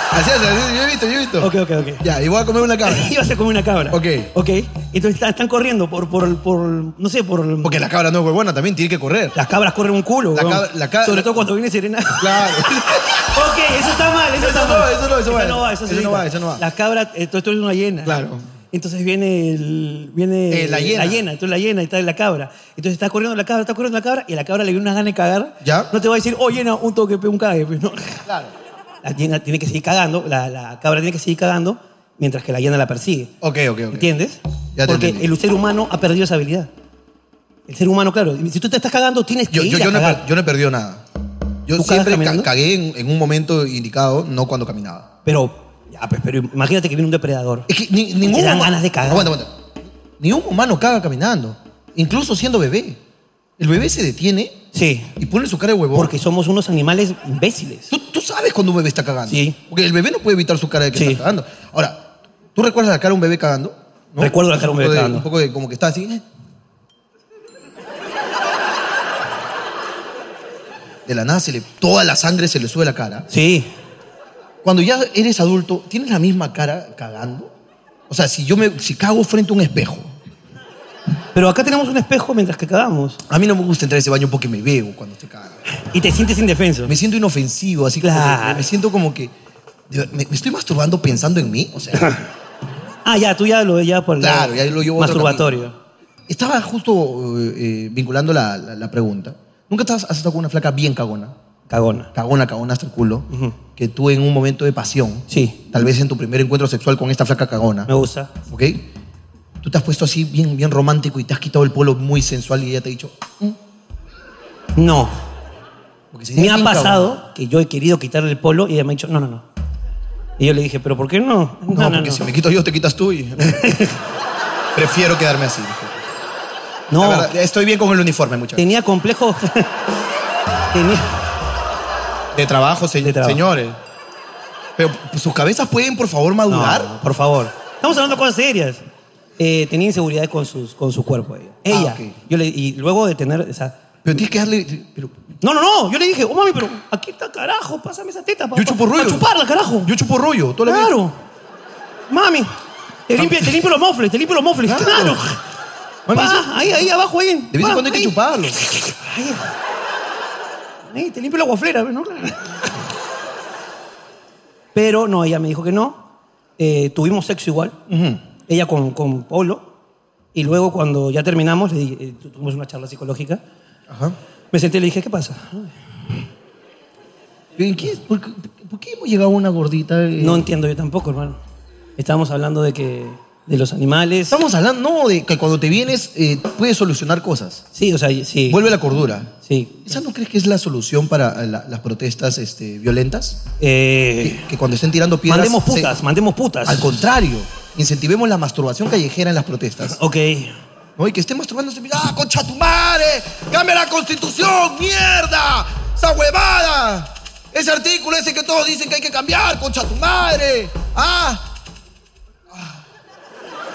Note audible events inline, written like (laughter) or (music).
Así, así, así, yo he visto, yo he visto. Ok, ok, ok. Ya, y voy a comer una (laughs) cabra. Y vas a comer una cabra. Ok. Ok. Entonces están, están corriendo por, por, por, no sé, por... Porque la cabra no es huevona, también tiene que correr. Las cabras corren un culo, La weón. cabra- la cabra- Sobre todo cuando viene sirena. (laughs) Claro. ok, eso está mal, Eso eso, está no, mal. eso no, eso va, no va, eso, eso se no va, edita. eso no va. Las cabras, eh, tú, tú eres una hiena. Claro. Entonces viene, el, viene Eh, la hiena. entonces la hiena y está la cabra. Entonces está corriendo la cabra, está corriendo la cabra y a la cabra le viene unas ganas de cagar. Ya. No te va a decir, oh hiena, un toque, pe, un cague, pe", no. Claro. La hiena tiene que seguir cagando, la, la cabra tiene que seguir cagando mientras que la hiena la persigue. Ok, ok, ok. ¿Entiendes? Ya te Porque entendí. el ser humano ha perdido esa habilidad. El ser humano, claro. Si tú te estás cagando, tienes que Yo, ir yo, a yo no, he cagar. per- yo no he perdido nada. Yo ¿Tú cagas siempre ca- caminando? cagué en, en un momento indicado, no cuando caminaba. Pero, ya, pues, pero imagínate que viene un depredador. Es que ni- ningún Te dan huma- ganas de cagar. Aguanta, aguanta. Ni un humano caga caminando, incluso siendo bebé. El bebé se detiene Sí, y pone su cara de huevón. porque somos unos animales imbéciles. Tú, tú sabes cuando un bebé está cagando. Sí. Porque el bebé no puede evitar su cara de que Sí. está cagando. Ahora, ¿tú recuerdas la cara de un bebé cagando? ¿No? Recuerdo la cara de un bebé poco cagando. Un poco de como que está así. ¿eh? De la nada se le, toda la sangre se le sube a la cara. Sí, Cuando ya eres adulto, ¿tienes la misma cara cagando? O sea, si yo me si cago frente a un espejo, pero acá tenemos un espejo mientras que cagamos. a mí no me gusta entrar a ese baño porque me veo cuando estoy cagando. Y te sientes indefenso. Me siento inofensivo, así como que Claro. me siento como que de- me, me estoy masturbando pensando en mí, o sea, (laughs) Ah, ya, tú ya lo ya por el Claro, lado ya lo llevo a otro Masturbatorio. Estaba justo eh, eh, vinculando la, la- la pregunta. ¿Nunca estás, has estado con una flaca bien cagona? Cagona. Cagona, cagona hasta el culo. Que tú en un momento de pasión, Sí. tal vez en tu primer encuentro sexual con esta flaca cagona, Me gusta. ¿ok? Tú te has puesto así bien, bien romántico y te has quitado el polo muy sensual y ella te ha dicho... No. porque se Me ve ha bien pasado que yo he querido quitarle el polo y ella me ha dicho, no, no, no. Y yo le dije, ¿pero por qué no? No, cagona". No, no, porque no. si me quito yo, te quitas tú (laughs) y... Prefiero quedarme así. La No, verdad, estoy bien con el uniforme, muchachos. (laughs) tenía complejo. tenía... De trabajo, se- De trabajo. señores. Pero sus cabezas pueden, por favor, No, madurar. por favor. Estamos hablando de cosas serias. Eh, tenía inseguridades con, sus, con su cuerpo. Ella. Ella. Ah, ok. yo le, y luego de tener. O sea, Pero tienes que darle... pero- no, no, no. Yo le dije, oh mami, pero aquí está, carajo. Pásame esa teta. pa- Yo pa- chupo rollo. pa chuparla, carajo. Yo chupo rollo, toda la vida. claro. Mami, te limpio, te limpio los mofles, te limpio los mofles. Claro. Claro. Mami, Pa, eso- ahí, ahí abajo, ahí. De vez en pa, cuando hay que ahí. chuparlo. Ahí. Ahí, te limpio la guaflera, ¿no? Claro. Pero no, ella me dijo que no. Eh, tuvimos sexo igual. Ella con, con Polo. Y luego cuando ya terminamos, le dije- eh, tu- tuvimos una charla psicológica. Ajá. Me senté y le dije, ¿qué pasa? ¿En qué- por, qué- por qué hemos llegado a una gordita? eh? No entiendo yo tampoco, hermano. Estábamos hablando de que de los animales. Estamos hablando, no, de que cuando te vienes eh, puedes solucionar cosas. Sí, o sea, sí. Vuelve la cordura. Sí. ¿Esa no crees que es la solución para eh, la- las protestas este, violentas? Eh, Que, que cuando estén tirando piedras... mandemos se- putas, mandemos putas. al contrario, incentivemos la masturbación callejera en las protestas. Ok. ¿no? Y que esté masturbándose. ¡Ah, concha tu madre! ¡Cambia la constitución! ¡Mierda! ¡Esa huevada! Ese artículo ese que todos dicen que hay que cambiar, concha tu madre. ¡Ah! Ah.